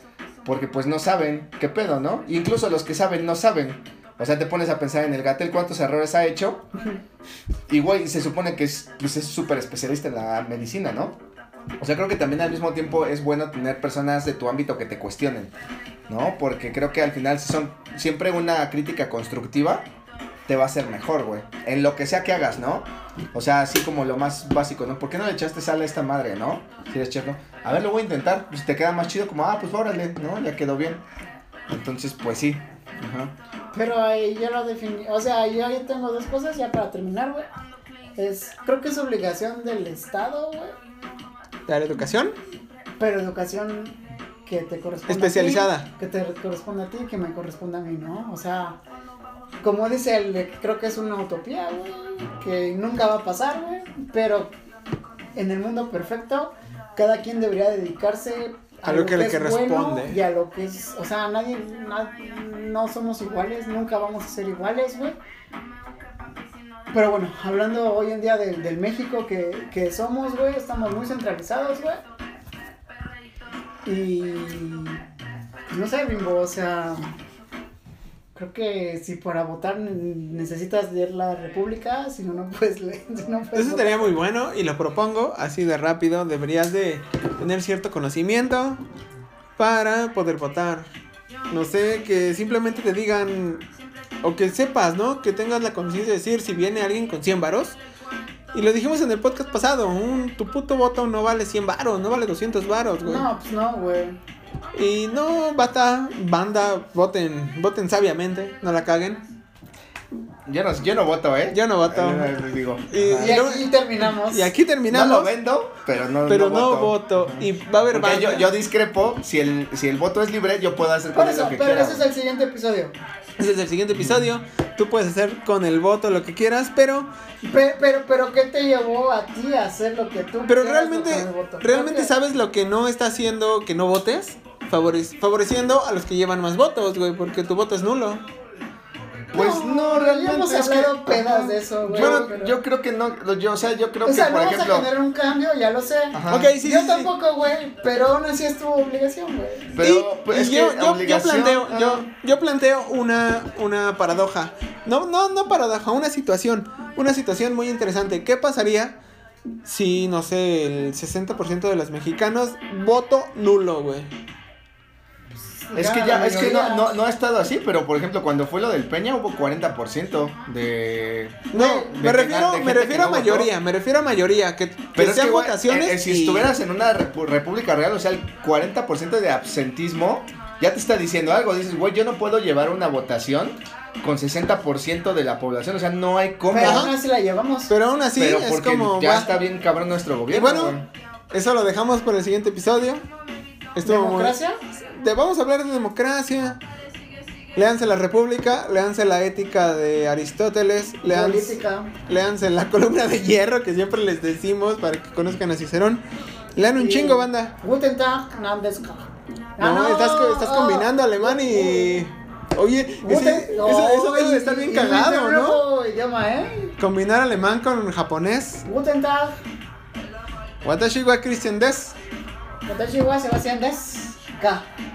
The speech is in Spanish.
porque pues no saben qué pedo, ¿no? Incluso los que saben no saben. O sea, te pones a pensar en el Gatel cuántos errores ha hecho. Y güey, se supone que es pues, es súper especialista en la medicina, ¿no? O sea, creo que también al mismo tiempo es bueno tener personas de tu ámbito que te cuestionen, ¿no? Porque creo que al final si son siempre una crítica constructiva te va a hacer mejor, güey. En lo que sea que hagas, ¿no? O sea, así como lo más básico, ¿no? ¿Por qué no le echaste sal a esta madre, no? Si eres chef, ¿no? A ver, lo voy a intentar. Si te queda más chido, como, ah, pues órale, ¿no? Ya quedó bien. Entonces, pues sí. Ajá. Pero ahí yo lo definí. O sea, yo ahí tengo dos cosas ya para terminar, güey. Es, creo que es obligación del Estado, güey. Dar educación. Pero educación que te corresponde. A Especializada. ti, que te corresponde a ti y que me corresponde a mí, ¿no? O sea, como dice él, creo que es una utopía, güey. Que nunca va a pasar, güey. Pero en el mundo perfecto, cada quien debería dedicarse A lo que le es corresponde. bueno y a lo que es. O sea, nadie. na- no somos iguales, nunca vamos a ser iguales, güey. Pero bueno, hablando hoy en día del, del México que, que somos, güey, estamos muy centralizados, güey. Y no sé, Bimbo, o sea, creo que si para votar ne- necesitas leer la República, si no, no puedes leer. Si no puedes Eso votar. estaría muy bueno y lo propongo así de rápido. Deberías de tener cierto conocimiento para poder votar. No sé, que simplemente te digan o que sepas, ¿no? Que tengas la conciencia de decir si viene alguien con 100 varos. Y lo dijimos en el podcast pasado, un, tu puto voto no vale 100 varos, no vale 200 varos, güey. No, pues no, güey. Y no, bata, banda, voten, voten sabiamente, no la caguen. Yo no, yo no voto, ¿eh? Yo no voto. Eh, les digo. Y- Y Ajá. aquí terminamos. Y aquí no terminamos. lo vendo, pero no, pero no voto. Ajá. Y va a haber Porque banda. yo, yo discrepo, si el, si el voto es libre, yo puedo hacer Por con él eso, lo que pero quiera. ese es el siguiente episodio. Ese es el siguiente episodio. Tú puedes hacer con el voto lo que quieras, pero Pe- pero, pero, ¿qué te llevó a ti a hacer lo que tú pero quieras realmente con el voto? realmente Creo que- sabes lo que no está haciendo que no votes, Favore- favoreciendo a los que llevan más votos, güey, porque tu voto es nulo. Pues no, realmente. Ya hemos es que- hablado pedas de eso, güey. Bueno, pero- yo creo que no, lo- yo, o sea, yo creo O sea, que, no por vas a ejemplo, generar un cambio, ya lo sé. Ajá. Ok, sí, sí, yo sí. tampoco, güey, pero aún así es tu obligación, güey. pero Y- pues, y es yo, que yo- yo obligación, planteo, ah, yo, yo planteo una, una paradoja. No, no, no paradoja, una situación. Una situación muy interesante. ¿Qué pasaría si, no sé, el 60% de los mexicanos voto nulo, güey? Es que Gana ya, la es que no, mayoría. no, no ha estado así, pero por ejemplo, cuando fue lo del Peña hubo 40% de. No, Güey, me de refiero, gente- de me gente refiero a que no votó. mayoría, me refiero a mayoría, que, que Pero es sean que, güey, votaciones. eh, eh, si y- estuvieras en una repu- república real, o sea, el 40% de absentismo ya te está diciendo algo. Dices, güey, yo no puedo llevar una votación con 60% de la población, o sea, no hay cómo. Pero Ajá. aún así la llevamos. Pero aún así pero es porque como. ya va. está bien cabrón nuestro y gobierno. bueno, güey. eso lo dejamos para el siguiente episodio. Estuvo muy- ¿Democracia? Te- vamos a hablar de democracia. Leanse la República, leanse la ética de Aristóteles, leanse, Política. leanse la columna de hierro que siempre les decimos para que conozcan a Cicerón. Lean un Y- chingo, banda. Guten Tag, Ah, Nandesca. Ah, No, Oh. estás, co- estás combinando alemán y. Oye, Oh, ese- eso, eso debe de estar bien cagado, ¿no? idioma, ¿eh? Combinar alemán con japonés. Guten Tag, Watashi wa Christian des. Watashi wa Sebastián Deska.